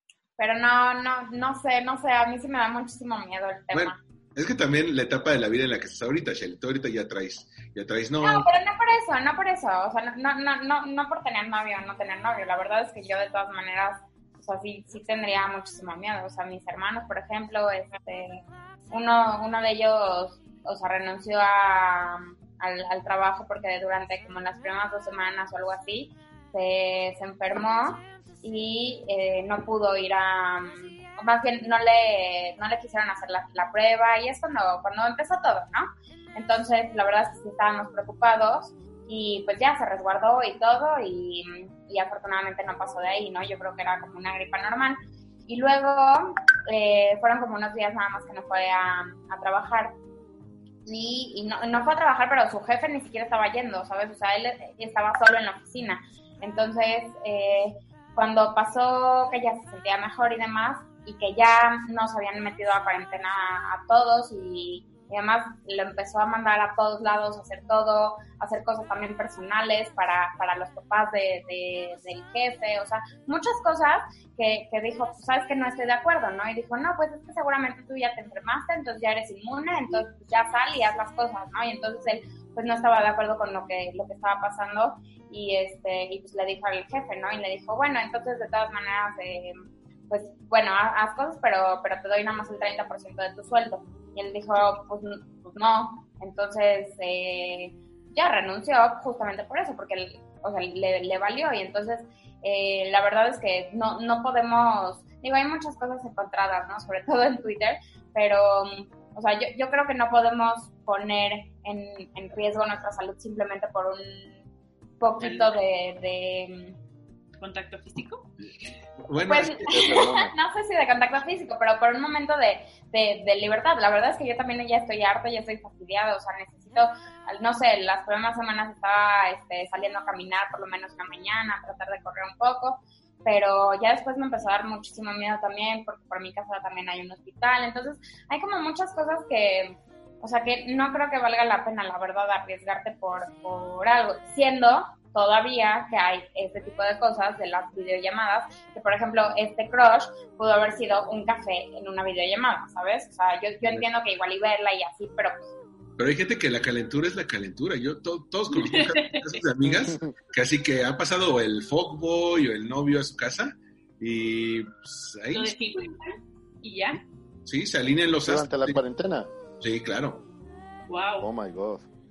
pero no, no, no sé, no sé, a mí sí me da muchísimo miedo el tema. bueno, es que también la etapa de la vida en la que estás ahorita, Shelly, tú ahorita ya traes, ya traes, no, No, pero no por eso, no por eso, o sea, no, no, no, no por tener novio o no tener novio, la verdad es que yo de todas maneras, o sea, sí, sí tendría muchísimo miedo, o sea, mis hermanos, por ejemplo, este, uno, uno de ellos, o sea, renunció a, al, trabajo porque durante como las primeras dos semanas o algo así, se, se enfermó y eh, no pudo ir a, más bien no le, no le quisieron hacer la, la prueba y es cuando, cuando empezó todo, ¿no? Entonces, la verdad es que sí estábamos preocupados y pues ya se resguardó y todo y, y afortunadamente no pasó de ahí, ¿no? Yo creo que era como una gripa normal. Y luego eh, fueron como unos días nada más que no fue a, a trabajar. Y, y no, no fue a trabajar, pero su jefe ni siquiera estaba yendo, ¿sabes? O sea, él estaba solo en la oficina. Entonces, eh, cuando pasó que ya se sentía mejor y demás, y que ya nos habían metido a cuarentena a todos y y además lo empezó a mandar a todos lados, a hacer todo, a hacer cosas también personales para, para los papás de, del jefe, o sea, muchas cosas que, que dijo, pues, sabes que no estoy de acuerdo, ¿no? Y dijo, no, pues es que seguramente tú ya te enfermaste, entonces ya eres inmune, entonces pues, ya sal y haz las cosas, ¿no? Y entonces él pues no estaba de acuerdo con lo que, lo que estaba pasando y este, y pues le dijo al jefe, ¿no? Y le dijo, bueno, entonces de todas maneras, eh, pues bueno, haz cosas, pero, pero te doy nada más el 30% de tu sueldo. Y él dijo, pues, pues no. Entonces, eh, ya renunció justamente por eso, porque o sea, le, le, valió. Y entonces, eh, la verdad es que no, no podemos, digo, hay muchas cosas encontradas, ¿no? Sobre todo en Twitter, pero, o sea, yo, yo creo que no podemos poner en, en riesgo nuestra salud simplemente por un poquito de, de contacto físico? Bueno, pues, no sé si de contacto físico, pero por un momento de, de, libertad. La verdad es que yo también ya estoy harta, ya estoy fastidiada, o sea, necesito, no sé, las primeras semanas estaba este, saliendo a caminar por lo menos una mañana, tratar de correr un poco, pero ya después me empezó a dar muchísimo miedo también, porque por mi casa también hay un hospital, entonces hay como muchas cosas que, o sea, que no creo que valga la pena, la verdad, arriesgarte por, por algo, siendo todavía que hay este tipo de cosas de las videollamadas, que por ejemplo este crush pudo haber sido un café en una videollamada, ¿sabes? O sea, yo, yo entiendo que igual y verla y así, pero pues, pero hay gente que la calentura es la calentura. Yo todos conozco casos de amigas que así que ha pasado el fuckboy o el novio a su casa y pues, ahí. y ya. Sí, se alinean los Durante la cuarentena. Sí, claro. Wow. Oh my god.